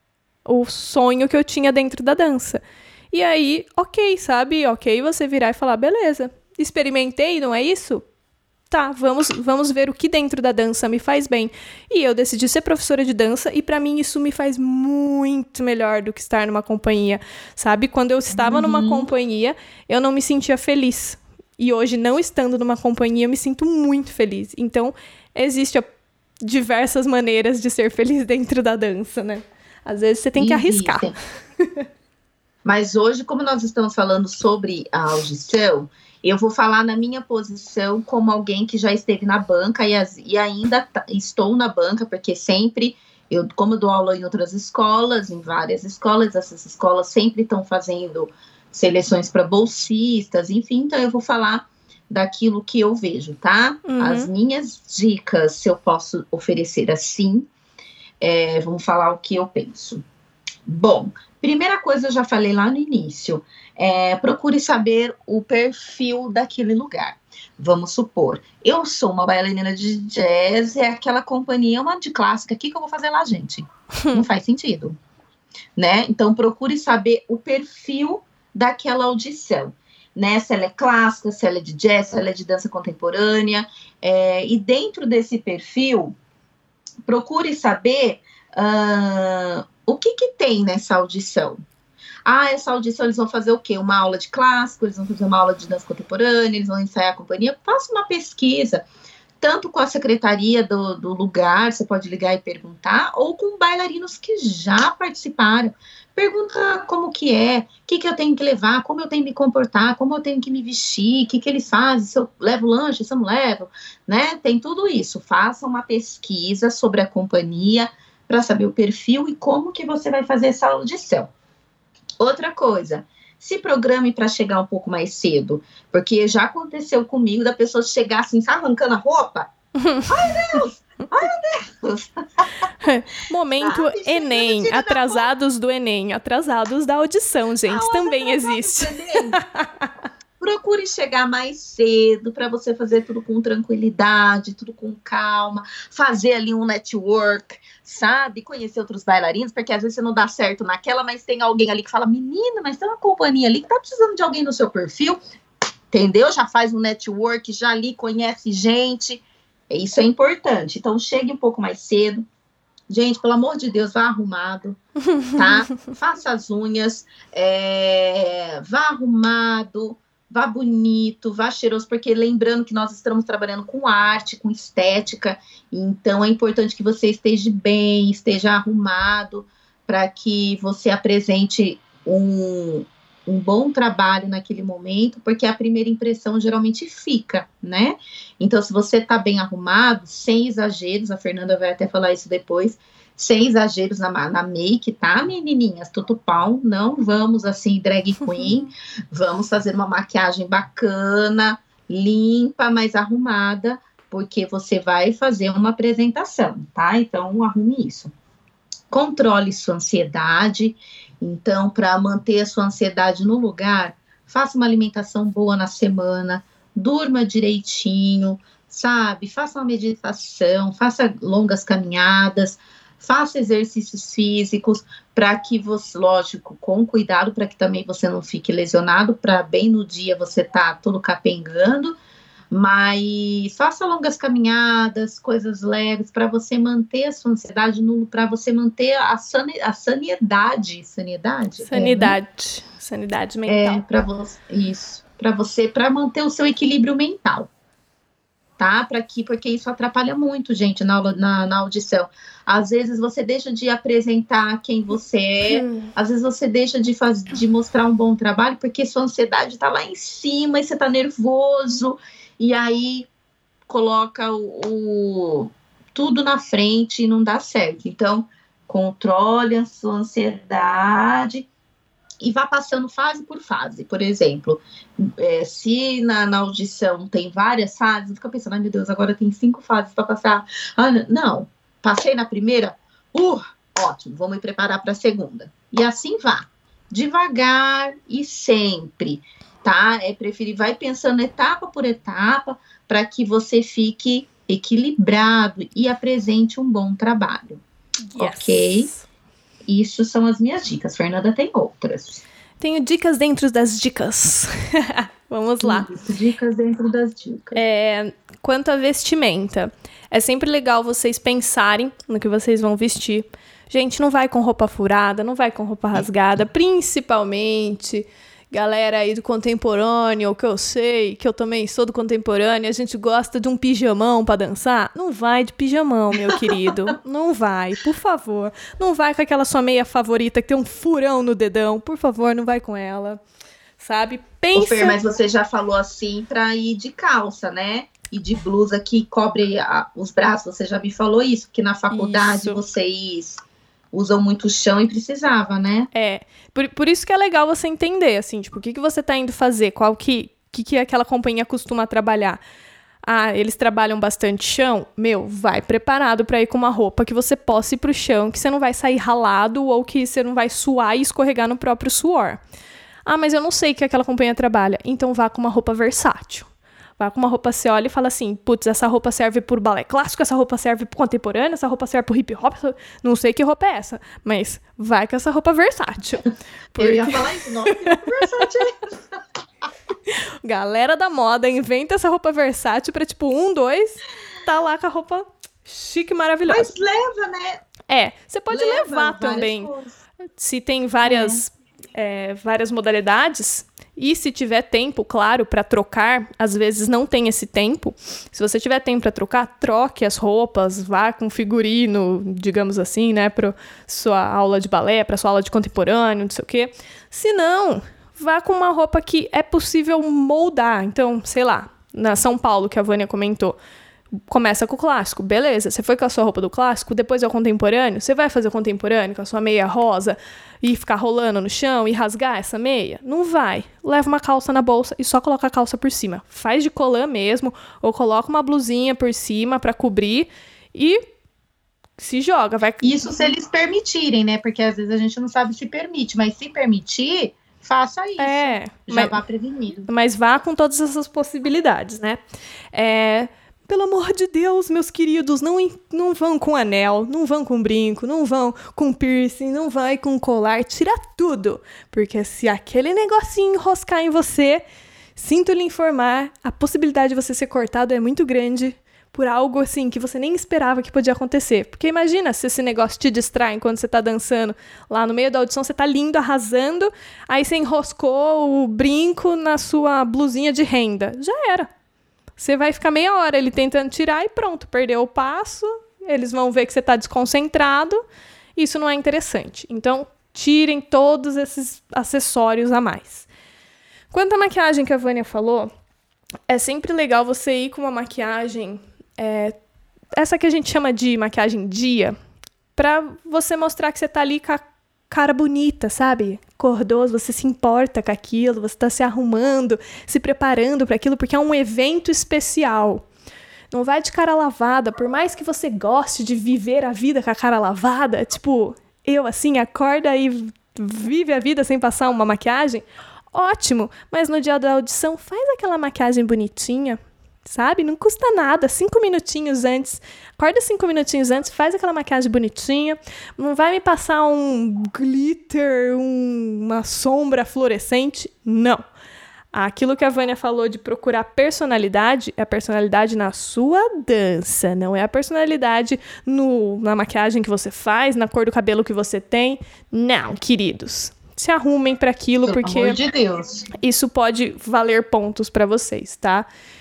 o sonho que eu tinha dentro da dança. E aí, ok, sabe? Ok você virar e falar, beleza, experimentei, não é isso? Tá, vamos, vamos ver o que dentro da dança me faz bem. E eu decidi ser professora de dança e para mim isso me faz muito melhor do que estar numa companhia, sabe? Quando eu estava uhum. numa companhia, eu não me sentia feliz. E hoje, não estando numa companhia, eu me sinto muito feliz. Então, existe diversas maneiras de ser feliz dentro da dança, né? Às vezes você tem que arriscar. Mas hoje, como nós estamos falando sobre a audição, eu vou falar na minha posição como alguém que já esteve na banca e, as, e ainda estou na banca, porque sempre, eu, como eu dou aula em outras escolas, em várias escolas, essas escolas sempre estão fazendo seleções para bolsistas, enfim, então eu vou falar daquilo que eu vejo, tá? Uhum. As minhas dicas, se eu posso oferecer assim, é, vamos falar o que eu penso. Bom, primeira coisa eu já falei lá no início, é, procure saber o perfil daquele lugar. Vamos supor, eu sou uma bailarina de jazz, é aquela companhia, uma de clássica, o que, que eu vou fazer lá, gente? Não faz sentido, né? Então procure saber o perfil daquela audição. Né, se ela é clássica, se ela é de jazz, se ela é de dança contemporânea, é, e dentro desse perfil, procure saber uh, o que, que tem nessa audição. Ah, essa audição eles vão fazer o quê? Uma aula de clássico, eles vão fazer uma aula de dança contemporânea, eles vão ensaiar a companhia. Faça uma pesquisa, tanto com a secretaria do, do lugar, você pode ligar e perguntar, ou com bailarinos que já participaram. Pergunta como que é, o que, que eu tenho que levar, como eu tenho que me comportar, como eu tenho que me vestir, o que, que eles fazem, se eu levo lanche, se eu não levo, né? Tem tudo isso. Faça uma pesquisa sobre a companhia para saber o perfil e como que você vai fazer essa audição. Outra coisa, se programe para chegar um pouco mais cedo, porque já aconteceu comigo da pessoa chegar assim, sabe, arrancando a roupa. Ai, Deus! Ai, meu Deus! Momento Enem, atrasados do Enem, atrasados da audição, gente, também existe. Procure chegar mais cedo para você fazer tudo com tranquilidade, tudo com calma, fazer ali um network, sabe? Conhecer outros bailarinos, porque às vezes você não dá certo naquela, mas tem alguém ali que fala: menina, mas tem uma companhia ali que tá precisando de alguém no seu perfil, entendeu? Já faz um network, já ali conhece gente. Isso é importante. Então, chegue um pouco mais cedo. Gente, pelo amor de Deus, vá arrumado, tá? Faça as unhas, é... vá arrumado, vá bonito, vá cheiroso, porque lembrando que nós estamos trabalhando com arte, com estética, então é importante que você esteja bem, esteja arrumado, para que você apresente um, um bom trabalho naquele momento, porque a primeira impressão geralmente fica, né? Então, se você tá bem arrumado, sem exageros, a Fernanda vai até falar isso depois, sem exageros na, na make, tá, menininhas? Tutupão, não vamos assim, drag queen, vamos fazer uma maquiagem bacana, limpa, mas arrumada, porque você vai fazer uma apresentação, tá? Então, arrume isso. Controle sua ansiedade então, para manter a sua ansiedade no lugar, faça uma alimentação boa na semana, durma direitinho, sabe? Faça uma meditação, faça longas caminhadas, faça exercícios físicos para que você, lógico, com cuidado para que também você não fique lesionado, para bem no dia você tá todo capengando, mas faça longas caminhadas, coisas leves, para você manter a sua ansiedade, para você manter a, sani, a sanidade. Sanidade? Sanidade. É, né? Sanidade mental. É, para você. Isso. Para você, para manter o seu equilíbrio mental. Tá? Para que, porque isso atrapalha muito, gente, na, na, na, audição. Às vezes você deixa de apresentar quem você é, hum. às vezes você deixa de, faz, de mostrar um bom trabalho porque sua ansiedade está lá em cima e você está nervoso e aí coloca o, o tudo na frente e não dá certo. Então, controle a sua ansiedade e vá passando fase por fase. Por exemplo, é, se na, na, audição tem várias fases, fica pensando, ai meu Deus, agora tem cinco fases para passar. Ah, não, passei na primeira, uh, ótimo, vou me preparar para a segunda. E assim vá, devagar e sempre tá? É preferir, vai pensando etapa por etapa para que você fique equilibrado e apresente um bom trabalho. Yes. Ok? Isso são as minhas dicas. Fernanda tem outras. Tenho dicas dentro das dicas. Vamos lá. Isso, dicas dentro das dicas. É, quanto à vestimenta, é sempre legal vocês pensarem no que vocês vão vestir. Gente, não vai com roupa furada, não vai com roupa rasgada, principalmente galera aí do contemporâneo, que eu sei, que eu também sou do contemporâneo, a gente gosta de um pijamão para dançar. Não vai de pijamão, meu querido. não vai, por favor. Não vai com aquela sua meia favorita que tem um furão no dedão. Por favor, não vai com ela. Sabe? Pensa. Ô, Fer, mas você já falou assim pra ir de calça, né? E de blusa que cobre a, os braços. Você já me falou isso, que na faculdade isso. vocês usam muito chão e precisava, né? É. Por, por isso que é legal você entender, assim, tipo, o que, que você tá indo fazer, qual que, que, que aquela companhia costuma trabalhar. Ah, eles trabalham bastante chão? Meu, vai preparado para ir com uma roupa que você possa ir pro chão, que você não vai sair ralado ou que você não vai suar e escorregar no próprio suor. Ah, mas eu não sei que aquela companhia trabalha. Então vá com uma roupa versátil. Vá com uma roupa, você olha e fala assim: putz, essa roupa serve pro balé clássico, essa roupa serve pro contemporâneo, essa roupa serve pro hip hop. Não sei que roupa é essa, mas vai com essa roupa versátil. Porque... Eu ia falar isso, que roupa versátil é? Galera da moda, inventa essa roupa versátil pra tipo um, dois, tá lá com a roupa chique maravilhosa. Mas leva, né? É, você pode leva levar também. Coisas. Se tem várias, é. É, várias modalidades, e se tiver tempo, claro, para trocar, às vezes não tem esse tempo. Se você tiver tempo para trocar, troque as roupas, vá com figurino, digamos assim, né, para sua aula de balé, para sua aula de contemporâneo, não sei o quê. Se não, vá com uma roupa que é possível moldar. Então, sei lá, na São Paulo que a Vânia comentou, começa com o clássico, beleza. Você foi com a sua roupa do clássico, depois é o contemporâneo. Você vai fazer o contemporâneo com a sua meia rosa e ficar rolando no chão e rasgar essa meia? Não vai. Leva uma calça na bolsa e só coloca a calça por cima. Faz de colã mesmo ou coloca uma blusinha por cima para cobrir e se joga, vai. Isso se eles permitirem, né? Porque às vezes a gente não sabe se permite, mas se permitir, faça isso. É, já mas, vá prevenido. Mas vá com todas essas possibilidades, né? É, pelo amor de Deus, meus queridos, não, não vão com anel, não vão com brinco, não vão com piercing, não vai com colar, tira tudo. Porque se aquele negocinho enroscar em você, sinto lhe informar, a possibilidade de você ser cortado é muito grande por algo assim que você nem esperava que podia acontecer. Porque imagina se esse negócio te distrai enquanto você tá dançando lá no meio da audição, você tá lindo, arrasando, aí você enroscou o brinco na sua blusinha de renda. Já era. Você vai ficar meia hora ele tentando tirar e pronto, perdeu o passo. Eles vão ver que você está desconcentrado. Isso não é interessante. Então, tirem todos esses acessórios a mais. Quanto à maquiagem que a Vânia falou, é sempre legal você ir com uma maquiagem, é, essa que a gente chama de maquiagem dia, para você mostrar que você tá ali com a cara bonita, sabe? Cordoso, você se importa com aquilo, você está se arrumando, se preparando para aquilo, porque é um evento especial. Não vai de cara lavada, por mais que você goste de viver a vida com a cara lavada, tipo, eu assim, acorda e vive a vida sem passar uma maquiagem, ótimo, mas no dia da audição faz aquela maquiagem bonitinha, sabe? Não custa nada, cinco minutinhos antes. Acorda cinco minutinhos antes, faz aquela maquiagem bonitinha. Não vai me passar um glitter, um, uma sombra fluorescente. Não. Aquilo que a Vânia falou de procurar personalidade é a personalidade na sua dança, não é a personalidade no, na maquiagem que você faz, na cor do cabelo que você tem. Não, queridos. Se arrumem para aquilo, Pelo porque amor de Deus. isso pode valer pontos para vocês, tá?